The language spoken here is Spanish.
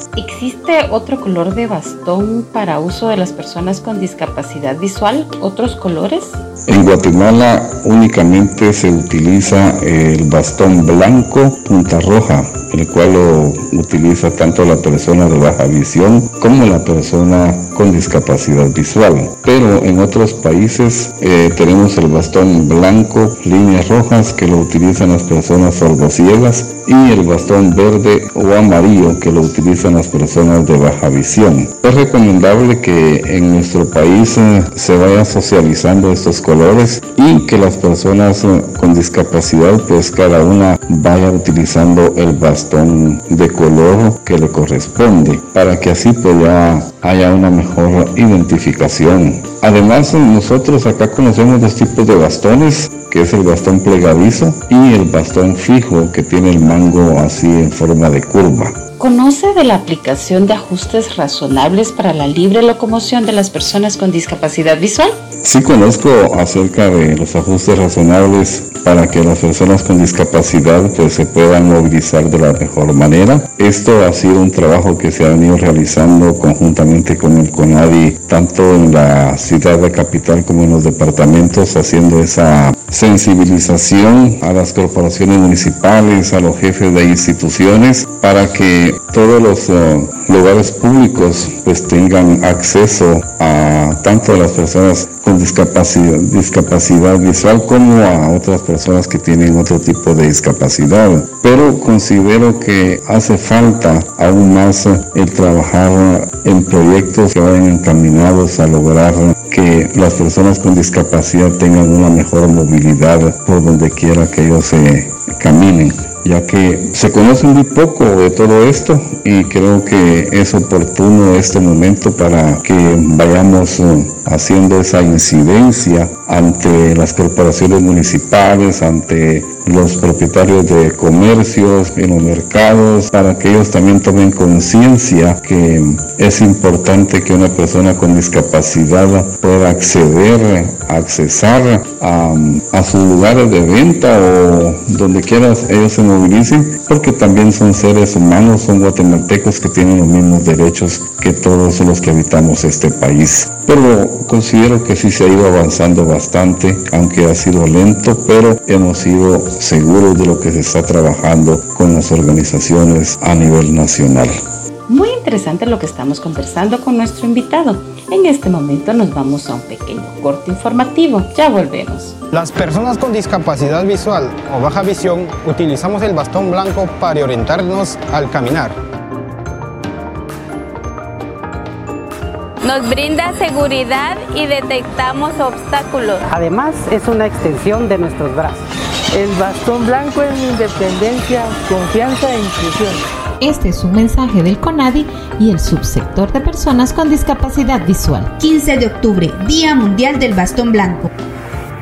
¿Existe otro color de bastón para uso de las personas con discapacidad visual? ¿Otros colores? En Guatemala únicamente se utiliza el bastón blanco punta roja, el cual lo utiliza tanto la persona de baja visión como la persona con discapacidad visual. Pero en otros países eh, tenemos el bastón blanco, líneas rojas, que lo utilizan las personas sordociegas, y el bastón verde o amarillo, que lo utilizan las personas de baja visión. Es recomendable que en nuestro país eh, se vaya socializando estos colores y que las personas eh, con discapacidad, pues cada una vaya utilizando el bastón de color que le corresponde, para que así pues ya haya una mejor identificación. Además, nosotros acá conocemos dos tipos de bastones, que es el bastón plegadizo y el bastón fijo que tiene el mango así en forma de curva. ¿Conoce de la aplicación de ajustes razonables para la libre locomoción de las personas con discapacidad visual? Sí conozco acerca de los ajustes razonables para que las personas con discapacidad pues, se puedan movilizar de la mejor manera. Esto ha sido un trabajo que se ha venido realizando conjuntamente con el CONADI, tanto en la ciudad de capital como en los departamentos, haciendo esa sensibilización a las corporaciones municipales, a los jefes de instituciones, para que todos los eh, lugares públicos pues tengan acceso a tanto a las personas con discapacidad, discapacidad visual como a otras personas que tienen otro tipo de discapacidad. Pero considero que hace falta aún más el trabajar en proyectos que vayan encaminados a lograr que las personas con discapacidad tengan una mejor movilidad por donde quiera que ellos se caminen ya que se conoce muy poco de todo esto y creo que es oportuno este momento para que vayamos eh, haciendo esa incidencia ante las corporaciones municipales, ante los propietarios de comercios, en los mercados, para que ellos también tomen conciencia que es importante que una persona con discapacidad pueda acceder, accesar a, a sus lugares de venta o donde quiera ellos se movilicen, porque también son seres humanos, son guatemaltecos que tienen los mismos derechos que todos los que habitamos este país. Pero considero que sí se ha ido avanzando bastante, aunque ha sido lento, pero hemos sido seguros de lo que se está trabajando con las organizaciones a nivel nacional. Muy interesante lo que estamos conversando con nuestro invitado. En este momento nos vamos a un pequeño corte informativo. Ya volvemos. Las personas con discapacidad visual o baja visión utilizamos el bastón blanco para orientarnos al caminar. Nos brinda seguridad y detectamos obstáculos. Además, es una extensión de nuestros brazos. El bastón blanco es independencia, confianza e inclusión. Este es un mensaje del CONADI y el subsector de personas con discapacidad visual. 15 de octubre, Día Mundial del Bastón Blanco.